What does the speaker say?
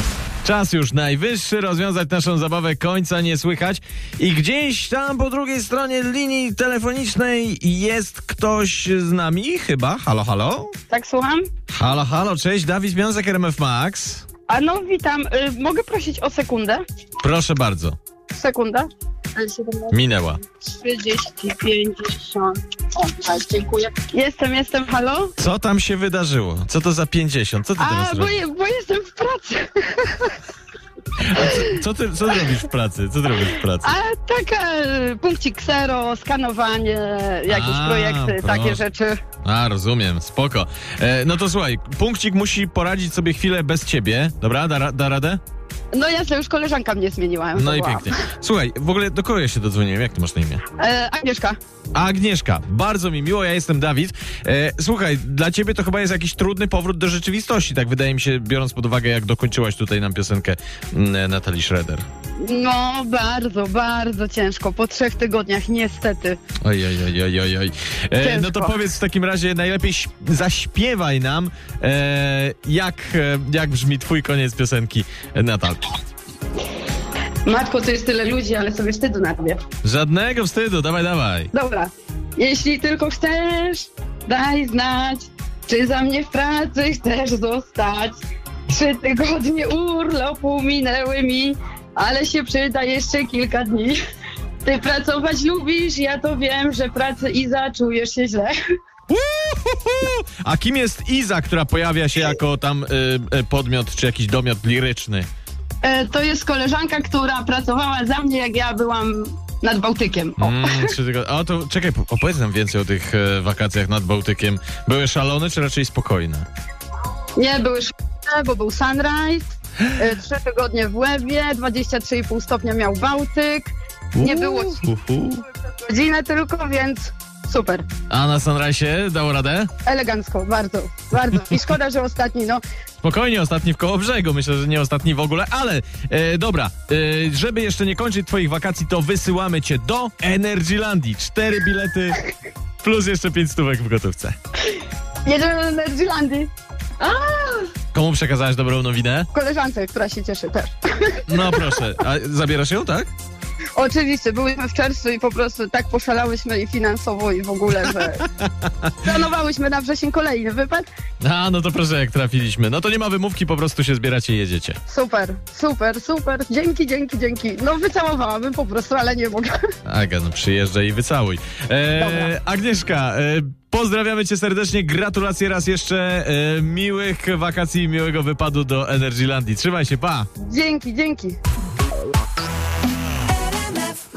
Czas już najwyższy rozwiązać naszą zabawę, końca nie słychać. I gdzieś tam po drugiej stronie linii telefonicznej jest ktoś z nami, chyba. Halo, halo? Tak, słucham? Halo, halo, cześć, Dawid Związek RMF Max. A no, witam. Y, mogę prosić o sekundę? Proszę bardzo, Sekunda. minęła. 30, 50. O, tak, dziękuję. Jestem, jestem, halo? Co tam się wydarzyło? Co to za 50? Co ty teraz A, bo, robisz? je, bo jestem w pracy. Co ty, co ty robisz w pracy? Co ty robisz w pracy? A taka, y, punkcik ksero, skanowanie, jakieś A, projekty, takie proszę. rzeczy. A, rozumiem, spoko. E, no to słuchaj, punkcik musi poradzić sobie chwilę bez ciebie, dobra? Da, ra- da radę? No jasne, już koleżanka mnie zmieniła. No i Wow. pięknie. Słuchaj, w ogóle do kogo ja się dodzwoniłem? Jak ty masz na imię? E, Agnieszka, A Agnieszka, bardzo mi miło, ja jestem Dawid. E, słuchaj, dla ciebie to chyba jest jakiś trudny powrót do rzeczywistości, tak wydaje mi się, biorąc pod uwagę, jak dokończyłaś tutaj nam piosenkę mm, Natalii Schroeder. no bardzo, bardzo ciężko. Po trzech tygodniach, niestety. Oj, oj, oj, oj, oj, oj. E, Ciężko. no to powiedz w takim razie, najlepiej śp- zaśpiewaj nam, e, jak, e, jak brzmi twój koniec piosenki e, Natalki. Matko, to jest tyle ludzi, ale sobie wstydu na robię. Żadnego wstydu, dawaj, dawaj. Dobra. Jeśli tylko chcesz, daj znać, czy za mnie w pracy chcesz zostać. Trzy tygodnie urlopu minęły mi, ale się przyda jeszcze kilka dni. Ty pracować lubisz, ja to wiem, że pracy i zaczujesz się źle. Uhuhu! A kim jest Iza, która pojawia się jako tam y, y, podmiot czy jakiś domiot liryczny? E, to jest koleżanka, która pracowała za mnie, jak ja byłam nad Bałtykiem. O. Mm, trzy tygodnie. A to czekaj, po- opowiedz nam więcej o tych e, wakacjach nad Bałtykiem. Były szalone czy raczej spokojne? Nie, były szkole, bo był sunrise, e, trzy tygodnie w Łebie, 23,5 stopnia miał Bałtyk. Nie było Uhuhu. godzinę tylko, więc super. A na Sunrise dało radę? Elegancko, bardzo, bardzo. I szkoda, że ostatni, no. Spokojnie, ostatni w koło brzegu. Myślę, że nie ostatni w ogóle, ale e, dobra, e, żeby jeszcze nie kończyć Twoich wakacji, to wysyłamy Cię do Energylandii. Cztery bilety plus jeszcze pięć stówek w gotówce. Jedziemy do Energylandii. A, Komu przekazałeś dobrą nowinę? koleżance, która się cieszy też. No proszę, a zabierasz ją, tak? Oczywiście, byłyśmy w czerwcu i po prostu tak poszalałyśmy i finansowo i w ogóle, że planowałyśmy na wrzesień kolejny wypad. A, no to proszę, jak trafiliśmy. No to nie ma wymówki, po prostu się zbieracie i jedziecie. Super, super, super. Dzięki, dzięki, dzięki. No wycałowałabym po prostu, ale nie mogę. Aga, no przyjeżdżaj i wycałuj. E, Dobra. Agnieszka, e, pozdrawiamy cię serdecznie, gratulacje raz jeszcze, e, miłych wakacji i miłego wypadu do Energylandii. Trzymaj się, pa! Dzięki, dzięki.